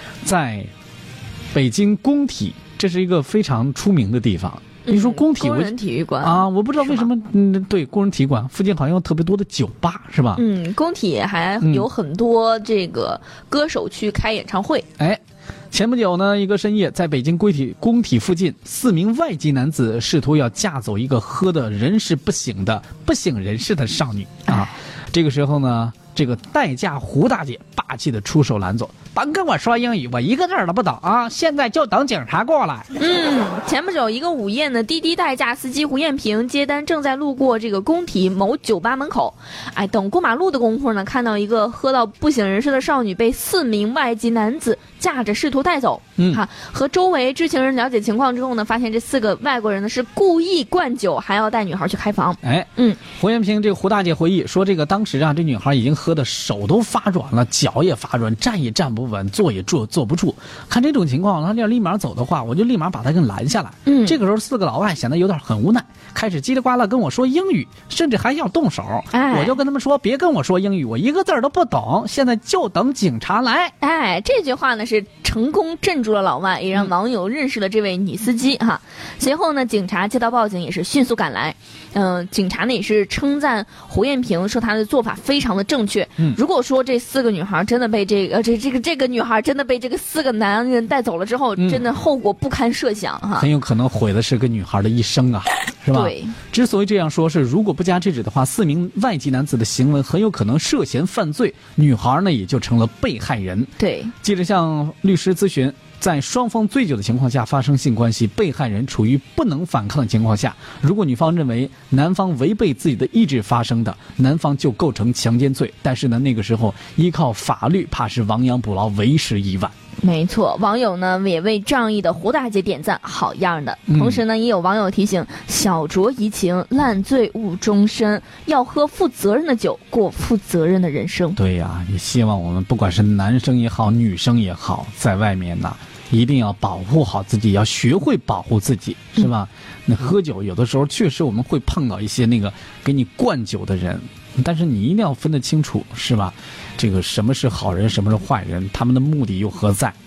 在北京工体，这是一个非常出名的地方。你说工体，嗯工我人呃体育馆啊，，我不知道为什么，嗯，对，工人体育馆附近好像有特别多的酒吧，是吧？嗯，工体还嗯有很多这个歌手去开演唱会，哎，前不久呢，一个深夜，在北京工体工体附近，四名外籍男子试图要架走一个喝得人事不省的不省人事的少女哎啊。这个时候呢，这个代驾胡大姐霸气的出手拦阻：“甭跟我说英语，我一个字儿都不懂啊！现在就等警察过来。嗯，前不久，一个午夜呢，滴滴代驾司机胡艳平接单，正在路过这个工体某酒吧门口。哎，等过马路的功夫呢，看到一个喝到不省人事的少女被四名外籍男子架着试图带走。嗯哈，和周围知情人了解情况之后呢，发现这四个外国人呢是故意灌酒，还要带女孩去开房。哎，嗯，胡艳平这个胡大姐回忆说，这个当时啊，这女孩已经喝得手都发软了，脚也发软，站也站不稳，坐也坐坐不住。看这种情况，她要立马走的话，我就立马把她给拦下来。嗯这个时候四个老外显得有点很无奈，开始叽里呱啦跟我说英语，甚至还要动手。哎我就跟他们说，别跟我说英语，我一个字儿都不懂，现在就等警察来。哎，这句话呢是成功镇住了老外，也嗯让网友认识了这位女司机哈。随后呢，警察接到报警也是迅速赶来，嗯、警察呢也是称赞胡艳平说她的做法非常的正确。嗯如果说这四个女孩真的被这个呃这这个这个女孩真的被这个四个男人带走了之后，嗯真的后果不堪设想哈。很有可能毁的是个女孩的一生啊，是吧？对。之所以这样说，是如果不加制止的话，四名外籍男子的行为很有可能涉嫌犯罪，女孩呢也就成了被害人。对，记者向律师咨询，在双方醉酒的情况下发生性关系，被害人处于不能反抗的情况下，如果女方认为男方违背自己的意志发生的，男方就构成强奸罪。但是呢，那个时候依靠法律，怕是亡羊补牢，为时已晚。没错，网友呢也为仗义的胡大姐点赞，好样的！同时呢，也有网友提醒：小酌怡情，烂醉误终身，要喝负责任的酒，过负责任的人生。对呀、也希望我们不管是男生也好，女生也好，在外面呢，一定要保护好自己，要学会保护自己，是吧？那喝酒有的时候确实我们会碰到一些那个给你灌酒的人，但是你一定要分得清楚，是吧？这个什么是好人，什么是坏人，他们的目的又何在？